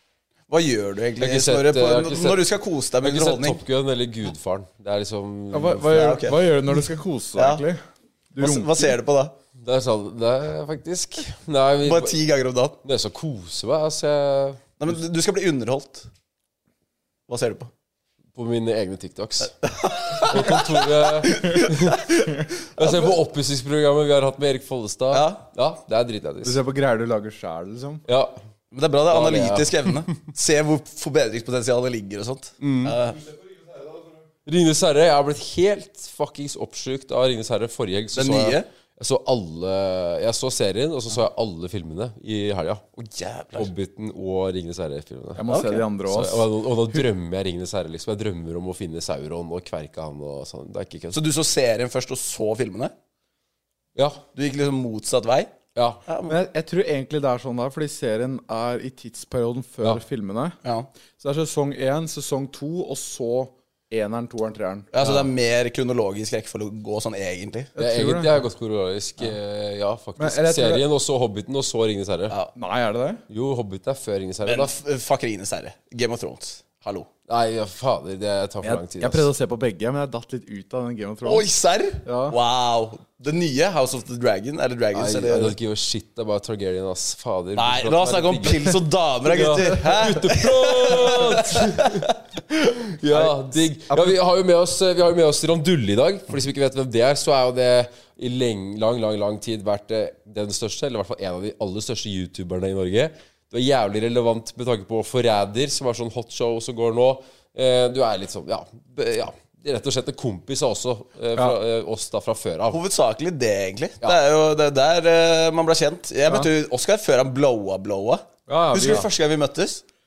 Hva gjør du Jeg har egentlig, ikke sett- eh, Snorre, på, jeg har ikke sett- når du skal kose deg Jeg med har ikke sett underholdning? Top Gun eller Gudfaren. Det er liksom Ja, hva, hva, Ja, gjør, ok. hva gjør du når du skal kose deg, Ja. egentlig? Du Hva, runker. hva ser du på da? Det er sånn Det er faktisk Nei, vi, Bare ti ganger om dagen? det er så kose meg. Altså, jeg Nei, men du- Du skal bli underholdt. Hva ser du på? På mine egne TikToks. På kontoret Jeg ser på oppussingsprogrammet vi har hatt med Erik Follestad. Ja. Det er Du dritlættis. ser på greier du lager sjæl, liksom? Ja. Men det er bra, det er det er- analytisk evne. Se hvor forbedringspotensialet ligger og sånt. Mm. Eh, Ja. Ringnes herre. Jeg har blitt helt fuckings oppsjukt av Ringnes herre forrige helg. Så Den så nye? Jeg, jeg så alle Jeg så serien, og så så jeg alle filmene i helga. Å, jævlar. Hobbiten og Ringenes herre-filmene. Jeg må se de andre Så- òg. Og, og, og da drømmer jeg Ringenes herre, liksom. Jeg drømmer om å finne Sauron og kverke han og sånn. Det er ikke kødd. Så du så serien først, og så filmene? Ja. Du gikk liksom motsatt vei? Ja. Men jeg, jeg tror egentlig det er sånn der, fordi serien er i tidsperioden før Ja. filmene. Ja. Så det er sesong én, sesong to, og så eneren, toeren, treeren. ja, Så det er mer kronologisk rekkefølge å gå sånn, egentlig? Det er tror egentlig er godt koreorisk. Ja, eh, ja Men- faktisk. eller jeg tror det- Serien, og så Hobbiten, og så Ringenes herre. Nei, er det det? Jo, Hobbiten er før Ringenes herre. Men Da. f- eh, fuck Ringenes herre. Game of Thrones. Hallo. Nei, ja, fader, det tar for lang Jeg, tid. jeg prøvde å se på begge, men jeg datt litt ut av den Game of Oi, Thrones. serr? Ja. Wow. Det nye House of the Dragon? Er det Nei, Dragons? jeg eller? don't give a shit. Det er bare Targaryen, ass. Fader. Nei, la oss snakke om pils og damer, da, gutter. Hæ? Uteprat! ja, digg. Ja, vi har jo med oss, eh, vi har jo med oss Rondulle i dag. For de som ikke vet hvem det er, så er jo det i leng, lang, lang lang tid vært eh, den største, eller i hvert fall en av de aller største youtuberne i Norge. Du er jævlig relevant med tanke på Forræder, som er sånn hotshow som går nå. Eh, Du er litt sånn, ja, b- ja Rett og slett en kompis av også, eh, fra, eh, oss da fra før av. Hovedsakelig det, egentlig. Det er jo det er der eh, man ble kjent. Jeg møtte jo Oskar før han blowa-blowa. Ja, ja, vi- Husker du første gang vi møttes?